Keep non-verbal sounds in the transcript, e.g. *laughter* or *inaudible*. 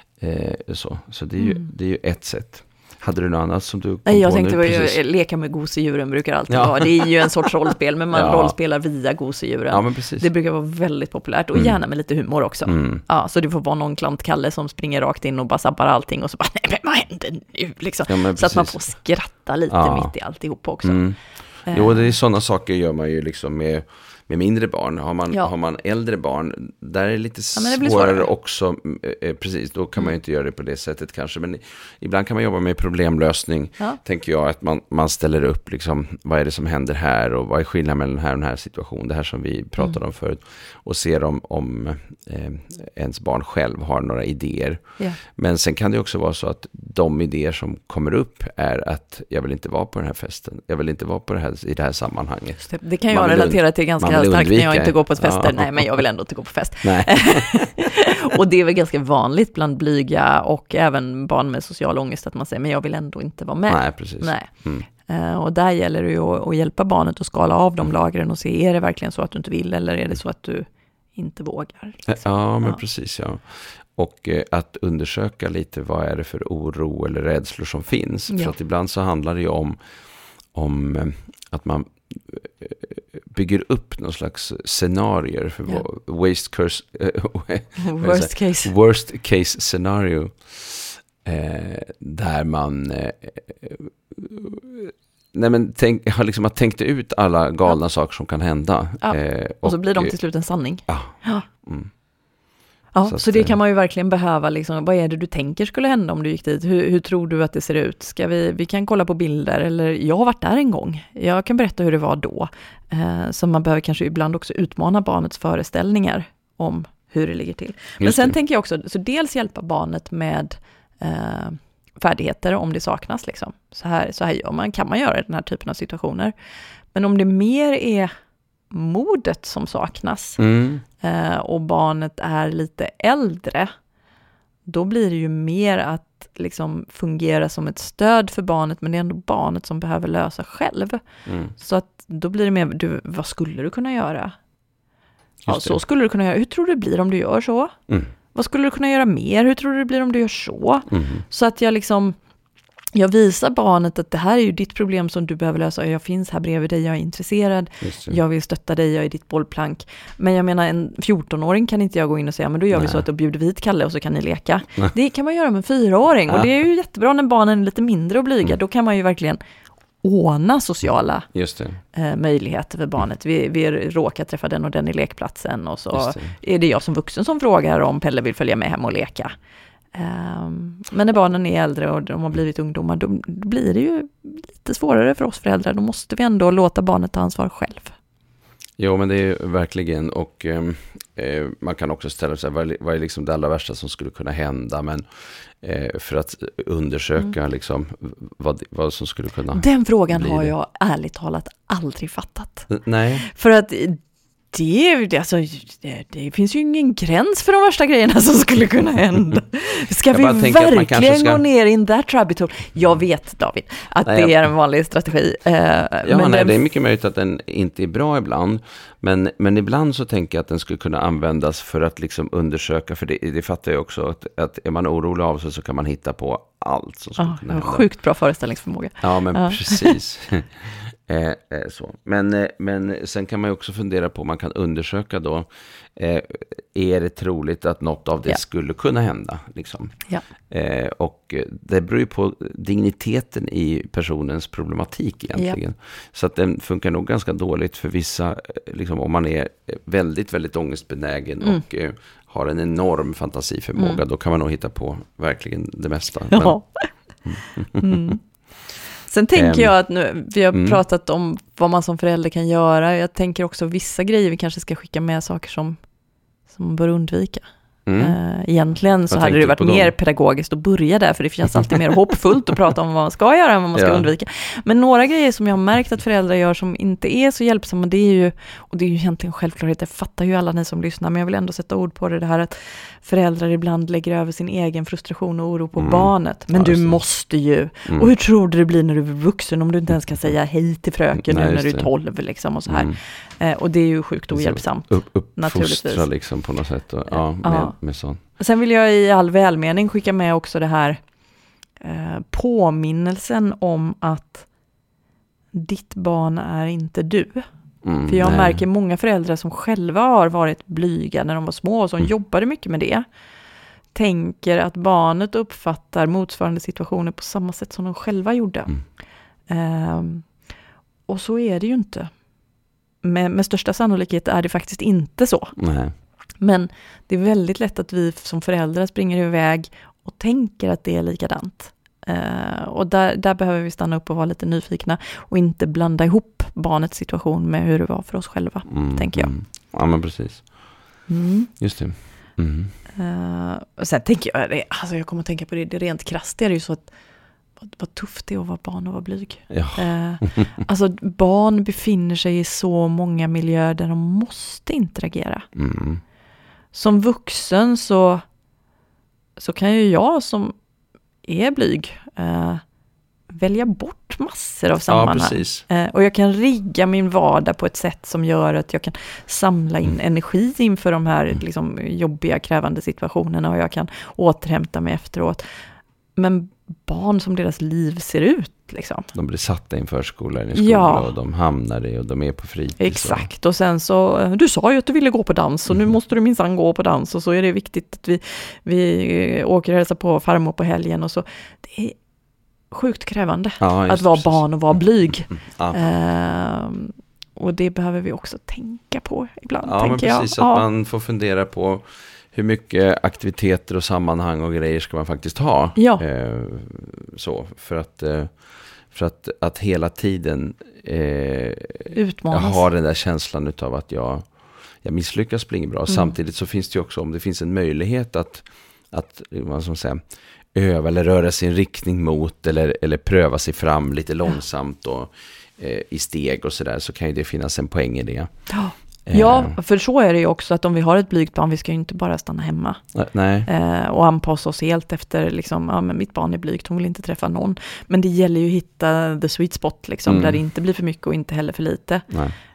Eh, så så det, är ju, Mm. det är ju ett sätt. Hade du något annat som du kom Nej, jag på tänkte nu? Precis. jag- leka med gosedjuren brukar alltid Ja. vara. Det är ju en sorts rollspel, men man *laughs* Ja. rollspelar via gosedjuren. Ja. Det brukar vara väldigt populärt och Mm. gärna med lite humor också. Mm. Ja, så det får vara någon klantkalle som springer rakt in och bara sabbar allting och så bara, nej men vad händer nu liksom? Så att man får skratta lite mitt i alltihop också. Mm. Eh, Jo, det är sådana saker gör man ju liksom med, med mindre barn. Har man, Ja. har man äldre barn, där är det lite Ja, det svårare, svårare. också. eh, eh, Precis, då kan man Mm. ju inte göra det på det sättet kanske. Men ibland kan man jobba med problemlösning. Ja. Tänker jag att man, man ställer upp, liksom, vad är det som händer här och vad är skillnaden mellan den här och den här situationen. Det här som vi pratade Mm. om förut. Och ser om, om eh, ens barn själv har några idéer. Ja. Men sen kan det också vara så att de idéer som kommer upp är att jag vill inte vara på den här festen. Jag vill inte vara på det här, i det här sammanhanget. Det. Det kan jag relatera till ganska vill starkt när jag inte går på fester. Ja. Nej, men jag vill ändå inte gå på fest. *laughs* Och det är väl ganska vanligt bland blyga och även barn med social ångest att man säger, men jag vill ändå inte vara med. Nej, precis. Nej. Mm. Eh, Och där gäller det ju att, hjälpa barnet att skala av de lagren och se, är det verkligen så att du inte vill eller är det så att du inte vågar? liksom? Ja, men Ja. precis ja. Och eh, att undersöka lite vad är det för oro eller rädslor som finns. Ja. För att ibland så handlar det ju om, om eh, att man eh, bygger upp någon slags scenarier för Ja. vad- waste curse, eh, *laughs* Worst case. worst case scenario. Eh, där man eh, nej men tänk, *laughs* har liksom har tänkt ut alla galna saker som kan hända. Ja. Eh, Och så blir de eh, till slut en sanning. Ja. Ja. Mm. Ja, Så så, det eh, kan man ju verkligen behöva, liksom, vad är det du tänker skulle hända om du gick dit? Hur, hur tror du att det ser ut? Ska vi, vi kan kolla på bilder, eller jag har varit där en gång. Jag kan berätta hur det var då. Eh, så man behöver kanske ibland också utmana barnets föreställningar om hur det ligger till. Men Just sen det. tänker jag också, så dels hjälpa barnet med eh, färdigheter om det saknas. Liksom. Så, här, så här gör man, kan man göra i den här typen av situationer. Men om det mer är modet som saknas, Mm. eh, och barnet är lite äldre, då blir det ju mer att liksom fungera som ett stöd för barnet, men det är ändå barnet som behöver lösa själv. Mm. Så att då blir det mer, du, vad skulle du kunna göra? Ja, det. så skulle du kunna göra. Hur tror du det blir om du gör så? Mm. Vad skulle du kunna göra mer? Hur tror du det blir om du gör så? Mm. Så att jag liksom, jag visar barnet att det här är ju ditt problem som du behöver lösa. Jag finns här bredvid dig, jag är intresserad. Jag vill stötta dig, jag är ditt bollplank. Men jag menar en 14-åring kan inte jag gå in och säga, men då gör vi Nej. så att då bjuder vi hit Kalle och så kan ni leka. Nej. Det kan man göra med en fyraåring och Ja. det är ju jättebra när barnen är lite mindre och blyga. Mm. Då kan man ju verkligen ordna sociala eh, möjligheter för barnet. Vi, vi råkar träffa den och den i lekplatsen och så det. är det jag som vuxen som frågar om Pelle vill följa med hem och leka. Ehm, men när barnen är äldre och de har blivit ungdomar, då blir det ju lite svårare för oss föräldrar. Då måste vi ändå låta barnet ta ansvar själv. Jo, men det är verkligen och ehm, eh, man kan också ställa sig, vad är, vad är liksom det allra värsta som skulle kunna hända? Men eh, för att undersöka Mm. liksom vad, vad som skulle kunna... Den frågan har det. jag ärligt talat aldrig fattat. Nej, För att det, alltså, det, det finns ju ingen gräns för de värsta grejerna som skulle kunna hända. Ska vi verkligen ska- gå ner in that rabbit hole? Jag vet David, att Nej, det jag- är en vanlig strategi. eh, Ja, nej, den- det är mycket möjligt att den inte är bra ibland. Men, men ibland så tänker jag att den skulle kunna användas för att liksom undersöka, för det, det fattar jag också, att, att är man orolig av sig så kan man hitta på allt som skulle Ja, kunna hända. sjukt bra föreställningsförmåga. Ja, men Ja. precis. *laughs* eh, eh, så. Men, eh, men sen kan man ju också fundera på, man kan undersöka då, eh, är det troligt att något av det Ja. skulle kunna hända? Liksom? Ja. Eh, och det beror ju på digniteten i personens problematik egentligen. Så att den funkar nog ganska dåligt för vissa, eh, liksom, om man är väldigt, väldigt ångestbenägen Mm. och har en enorm fantasiförmåga, Mm. då kan man nog hitta på verkligen det mesta. Men- Ja. *laughs* Mm. Sen tänker Ehm, jag att nu, vi har mm. pratat om vad man som förälder kan göra. Jag tänker också vissa grejer vi kanske ska skicka med saker som, som man bör undvika. Mm. Eh, Egentligen så hade det varit mer pedagogiskt att börja där, för det känns alltid mer *laughs* hoppfullt att prata om vad man ska göra än vad man ska Ja. undvika. Men några grejer som jag har märkt att föräldrar gör som inte är så hjälpsamma, det är ju, och det är ju egentligen självklarhet, det fattar ju alla ni som lyssnar, men jag vill ändå sätta ord på det, det här att föräldrar ibland lägger över sin egen frustration och oro på Mm. barnet. Men Ja, du måste ju, Mm. och hur tror du det blir när du är vuxen om du inte ens kan säga hej till fröken Nej, nu när du är. 12 liksom och så här. Mm. Eh, och det är ju sjukt ohjälpsamt. Upp, uppfostra Naturligtvis. liksom på något sätt. Och, ja, Ja. Med sånt. Sen vill jag i all välmening skicka med också det här eh, påminnelsen om att ditt barn är inte du. Mm, För jag nej. märker många föräldrar som själva har varit blyga när de var små och som Mm. jobbade mycket med det. Tänker att barnet uppfattar motsvarande situationer på samma sätt som de själva gjorde. Mm. Ehm, och så är det ju inte. Med, med största sannolikhet är det faktiskt inte så. Nej. Men det är väldigt lätt att vi som föräldrar springer iväg och tänker att det är likadant. Eh, och där, där behöver vi stanna upp och vara lite nyfikna och inte blanda ihop barnets situation med hur det var för oss själva. Mm, tänker jag. Mm. Ja, men precis. Just det. Mm. Eh, och sen tänker jag, alltså jag kommer att tänka på det, det rent krasst är det ju så att vad, vad tufft det är att vara barn och vara blyg. Ja. Eh, *laughs* alltså barn befinner sig i så många miljöer där de måste interagera. Mm. Som vuxen så, så kan ju jag som är blyg eh, välja bort massor av ja, sammanhang. precis. eh, och jag kan rigga min vardag på ett sätt som gör att jag kan samla in Mm. energi inför de här liksom, jobbiga, krävande situationerna och jag kan återhämta mig efteråt. Men barn som deras liv ser ut, liksom. De blir satta i en förskola eller en skola Ja. och de hamnar i och de är på fritids. Exakt, och sen så, du sa ju att du ville gå på dans och nu Mm. måste du minsann gå på dans och så är det viktigt att vi, vi eh, åker och hälsar på farmor på helgen och så. Det är sjukt krävande ja, att vara precis. barn och vara blyg. Mm. Ja. Ehm, och det behöver vi också tänka på ibland, Ja, men precis. jag. Att man får fundera på hur mycket aktiviteter och sammanhang och grejer ska man faktiskt ha. Ja. Eh, så, för att, eh, för att, att hela tiden eh, jag Utmanas. har den där känslan av att jag, jag misslyckas blir inget bra. Mm. Samtidigt så finns det ju också, om det finns en möjlighet att, att vad ska man säga, öva eller röra sig i en riktning mot eller, eller pröva sig fram lite långsamt och eh, i steg och sådär så kan ju det finnas en poäng i det. Ja. Eh, Ja, för så är det ju också att om vi har ett blygt barn, vi ska ju inte bara stanna hemma. Nej. eh, och anpassa oss helt efter, liksom, ja men mitt barn är blygt, hon vill inte träffa någon. Men det gäller ju att hitta the sweet spot, liksom, Mm. där det inte blir för mycket och inte heller för lite.